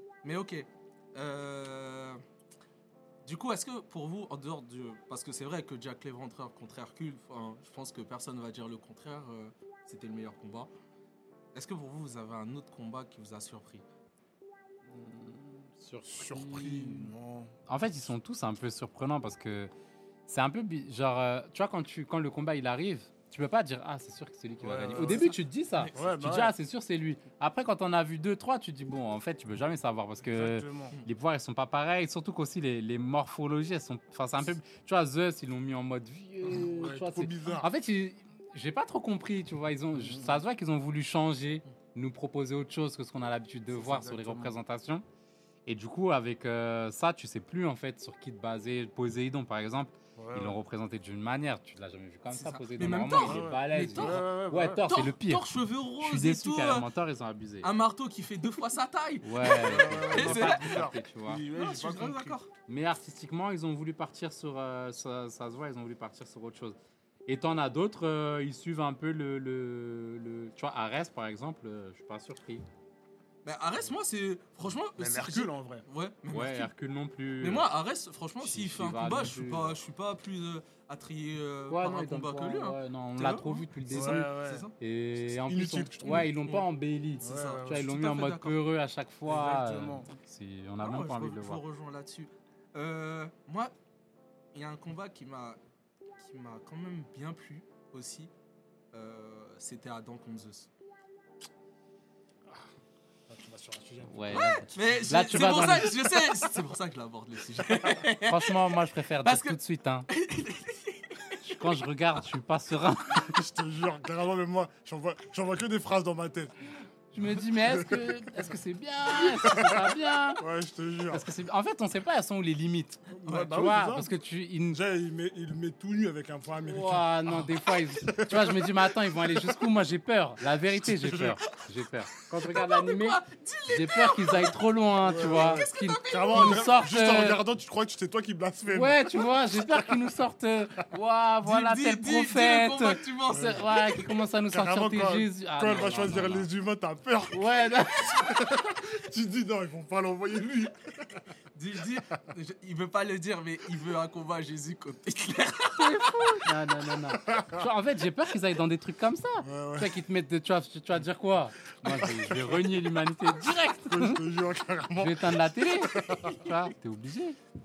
Mais ok. Euh, Du coup, est-ce que pour vous, en dehors du. Parce que c'est vrai que Jack l'Éventreur contre Hercule, enfin, je pense que personne va dire le contraire, euh, c'était le meilleur combat. Est-ce que pour vous, vous avez un autre combat qui vous a surpris Surpris. Surpris, non. En fait, ils sont tous un peu surprenants parce que c'est un peu bi- genre euh, tu vois quand tu quand le combat il arrive, tu peux pas dire ah c'est sûr que c'est lui qui va Ouais, gagner. ouais, Au ouais, début c'est ça. tu te dis ça. Ouais, Tu bah te dis ouais. ah c'est sûr c'est lui. Après quand on a vu deux trois, tu te dis bon en fait tu peux jamais savoir parce que Exactement. les pouvoirs ils sont pas pareils, surtout qu'aussi les, les morphologies elles sont enfin c'est un peu tu vois Zeus ils l'ont mis en mode vieux, Ouais, tu vois, trop c'est- bizarre. en fait, ils- j'ai pas trop compris, tu vois. Ils ont, je- ça se voit qu'ils ont voulu changer, nous proposer autre chose que ce qu'on a l'habitude de C'est ça, voir sur les exactement. représentations. Et du coup, avec euh, ça, tu sais plus en fait sur qui te baser. Poséidon, par exemple, Ouais, ils l'ont représenté d'une manière. Tu l'as jamais vu comme C'est ça, ça. Poséidon. Mais même Normalement, Thor, il est ouais. balèze, Mais il Thor, est- ouais, Ouais, ouais. Thor, c'est le pire. Thor, cheveux Je suis roses et déçu tout. euh, carrément. Thor, ils ont abusé. Un marteau qui fait deux fois sa taille. Ouais, ouais, c'est c'est pas vrai. accepté, tu vois. Oui, ouais, Non, je j'ai suis pas vraiment compris. d'accord. Mais artistiquement, ils ont voulu partir sur. euh, ça, ça se voit, ils ont voulu partir sur autre chose. Et t'en as d'autres, euh, ils suivent un peu le. le, le- tu vois, Ares, par exemple, euh, je suis pas surpris. Mais Arès, moi, c'est. Franchement. Mais c'est- Hercule en vrai. Ouais, mais Ouais, Hercule. Hercule non plus. Mais moi, Arès, franchement, J'y- s'il j'y fait un vais combat, non je suis plus. pas, je suis pas plus euh, attrayé euh, Ouais, par non, un ils donnent combat pas- que lui. hein. ouais, non, on T'es l'a là, trop hein. vu depuis le Ouais, début. ouais. C'est ça Et en C'est plus, inutile, on- je trouve. ouais, ils l'ont pas embelli. C'est Ouais, ça. ouais, Tu ouais, vois, ils l'ont tout mis à en fait mode d'accord. peureux à chaque fois. Exactement. euh, c'est- on Ah a non, même pas je envie re- de le je voir. vous rejoins là-dessus. Euh, moi, il y a un combat qui m'a qui m'a quand même bien plu aussi. Euh, C'était Adam contre Zeus. Là, tu vas sur un sujet. Ouais, là, Mais je- Là, tu c'est vas pour dans ça, le- que je sais, c'est pour ça que j'aborde le sujet. Franchement, moi, je préfère Parce dire que- tout de suite. hein. Quand je regarde, je suis pas serein. je te jure, clairement, même moi, j'envoie j'envoie que des phrases dans ma tête. Je me dis, mais est-ce que est-ce que c'est bien Est-ce que c'est pas bien Ouais, je te jure. Parce que c'est- En fait, on sait pas, elles sont où les limites. Ouais, tu bah oui, vois, c'est ça. parce que tu. ils- Déjà, il met, il met tout nu avec un point américain. Ouah, non, des fois, ils- tu vois, je me dis, mais attends, ils vont aller jusqu'où Moi, j'ai peur. La vérité, j'ai peur. J'ai peur. Quand je regarde l'animé, j'ai peur qu'ils aillent trop loin, tu vois. Qu'ils- Clairement, Ils nous dra- sortent, juste en euh, regardant, tu crois que c'est toi qui blasphème. Ouais, tu vois, j'ai peur qu'ils nous sortent. euh, Ouah, voilà, Dis- dis- tel dis- dis le prophète. combat que tu penses. Ouais, qui commence à nous sortir Carrément, tes quand, Jésus. Ah, quand non, elle va non, choisir non, non. les humains, t'as peur. Ouais, non. Tu te dis non, ils vont pas l'envoyer lui. Dis- dis- je- il veut pas le dire, mais il veut un combat à Jésus contre Hitler. non, non, non, non. Genre, en fait, j'ai peur qu'ils aillent dans des trucs comme ça. Ouais, Tu ouais, sais, qu'ils te mettent de. Tu vas, tu vas dire quoi Moi, je vais, je vais renier l'humanité direct. je te jure, Je carrément. vais éteindre la télé. Tu vois, t'es obligé.